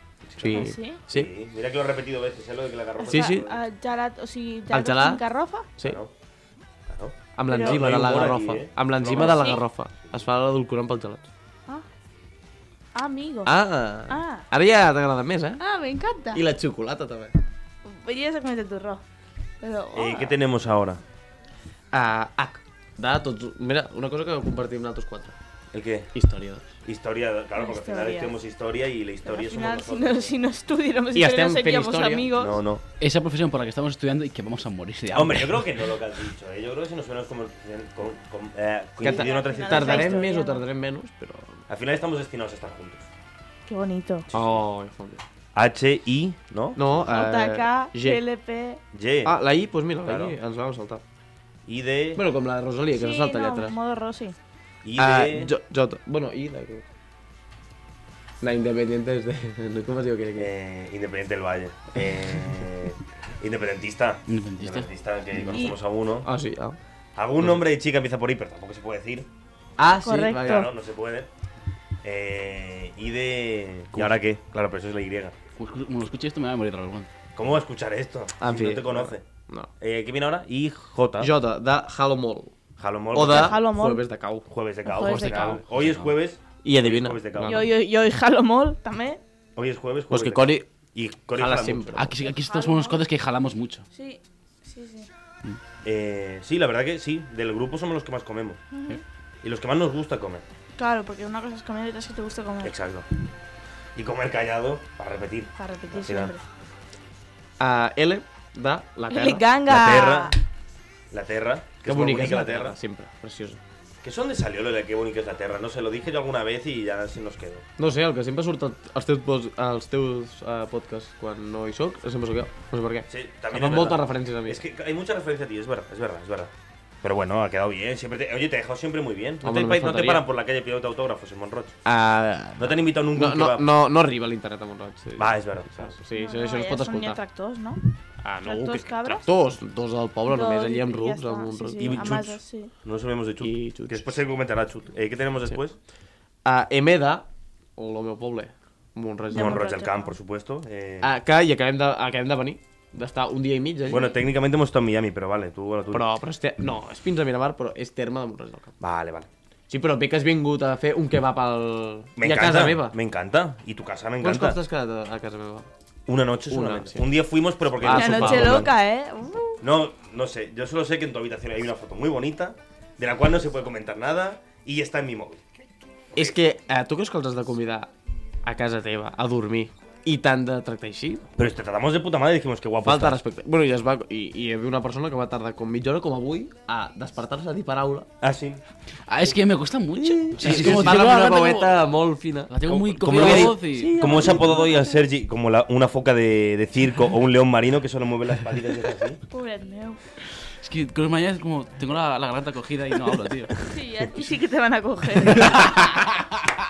Sí. Ah, sí? Sí. Sí, Mira que lo he repetido veces, ¿eh? Lo de que la garrofa. Sí, O sea, sí. a Jalat, o sigui, El Jalat gelat? en garrofa. sí. Claro, claro. Amb Però- l'enzima de la Hi ha humor aquí, garrofa. eh? Amb l'enzima de la Sí. garrofa. Es fa l'edulcorant pels gelats. Ah. Amigo. Ah! Ah. Ara ja t'agrada més, eh? Ah, me encanta. I la xocolata, també. Oye, eso que me turró. Pero, Eh, ah, ¿Qué tenemos ahora? Ah, H. De tots... Mira, una cosa que compartim nosaltres quatre. ¿El qué? Història. Historia, claro, porque al final Historia. tenemos historia y la pero historia al final, somos si no, nosotros. si no estudiáramos Y historia, no hacen seríamos prehistoria. amigos. No, no. Esa profesión por la que estamos estudiando y que vamos a morir de hambre. Hombre, yo creo que no lo que has dicho, ¿eh? Yo creo que si nos hubiéramos como, con, con, eh, Que ta- coincidido en otras circunstancias, tardarem història, més o no? tardarem menys, però... al final estamos destinados a estar juntos. Qué bonito. Oh, que fòbia. H, I, ¿no? No, eh, JK, G. LP. Y. Ah, la I, doncs mira, la Claro. I ens la vam saltar. I de. Bueno, com la de Rosalia, que se salta no, lletres. modo Rosy. I Ah, de. J, J, bueno, I de... La independiente es de... Com es diu aquell equip? eh, Independiente del Valle. Eh, independentista. Independentista. Independentista, que conocemos a uno. Ah, sí, ah. Algún nombre de chica empieza por I, pero tampoco se puede decir. Ah, sí, Correcto. vale. Claro, no se puede. Eh, y de. ¿Y ahora qué? Claro, pero eso es la Y. Como lo escuche esto me va a morir Raúl. ¿Cómo va a escuchar esto? Ah, En Si fi. no te conoce. Ah. No. Eh, ¿Qué viene ahora? Y J. Jota, de Halo Mall. Jalomol. O de Halomol. Jueves de Cau. Jueves de caos. Jueves de Cao. Hoy es jueves. I adivina. Jueves de Cau. Jo, jo, jo i Halomol, també. Hoy es jueves. Pues jueves que de Cori... Cao. Y Cori jala jala mucho. siempre. Aquí, sí- aquí estos son unos codes que jalamos mucho. Sí, sí, sí. Eh, sí, la verdad que sí. Del grupo somos los que más comemos. Y los que más nos gusta comer. Claro, porque una cosa es comer y otra es que te gusta comer. Exacto. Y comer callado para repetir. Para repetir Sí, va. siempre. A Ah, L de La El Terra. ganga. La terra. La terra. Que, Que es bonica bonica és la la terra. Sempre, preciosa. Que son de salió lo de qué bonica es la terra. No sé, lo dije yo alguna vez y ya se nos quedó. No sé, el que sempre surt als teus, pos- als teus uh, podcasts quan no hi soc, sempre sóc jo. No sé per què. Sí, Em también fan es moltes verdad. referències a mi. Es que hay mucha referencia a ti, es verdad, es verdad, es verdad. Pero bueno, ha quedado bien. Siempre te- Oye, te he dejado siempre muy bien. No, Hombre, te, no me te faltaría. paran por la calle pidiendo autógrafos en Monroch. Uh, No te han invitado nunca a no, un no, kebab. no, no arriba l'internet a Montroig. Sí. Va, és veritat. Saps? Sí, no, això, això es ja són pot ja escoltar. tractors, eh, no? Ah, no, tractors, que, cabres? tractors, dos del poble, Dos només i- allí amb i rucs, ja està, amb un sí, ruc. sí, Y amb chuts. ases, sí. No sabemos de chut. Y chuts. Que después se comentará chut. Eh, ¿Qué tenemos después? A Emeda, o el meu poble, Montroig. Monroch Monroch del del Camp, Camp. por supuesto. Eh, Ah, que hi acabem de, acabem de venir, d'estar un dia i mig allí. bueno, técnicamente hemos estado en Miami, pero vale, tú, bueno, tú. Però, però este... no, és fins a Miramar, però és terme de Montroig del Camp. Vale, vale. Sí, però bé que has vingut a fer un kebab al... Me I a encanta. casa meva. Me encanta. Y tu casa me Quants encanta. cops t'has quedat a, a casa meva? Una noche Una, solamente. sí. Un día fuimos, pero porque. Ah, La sí, noche va, loca, ¿eh? Uh, No, no sé. Yo solo sé que en tu habitación hay una foto muy bonita, de la cual no se puede comentar nada, y está en mi móvil. És que eh, tu creus que els has de convidar a casa teva, a dormir, i t'han de tractar així? Pero te tratamos de puta madre y dijimos que guapo. Falta de estás. respecte. Bueno, i, es va, i, i hi havia una persona que va tardar com mitja hora, com avui, a despertar-se a dir paraula. Ah, sí. Ah, es que me cuesta mucho. O sea, Sí, es sí, sí, como parla decirlo, amb una la tengo- paueta molt fina. La tengo muy Como, cogida la lo que- voz y... como es apodado hoy al Sergi, como la- una foca de, de circo o un león marino que solo mueve las patitas y hace así. pobret meu. Es que con los mañanas como tengo la, la garganta cogida y no hablo, tío. Sí, a ti sí que te van a coger.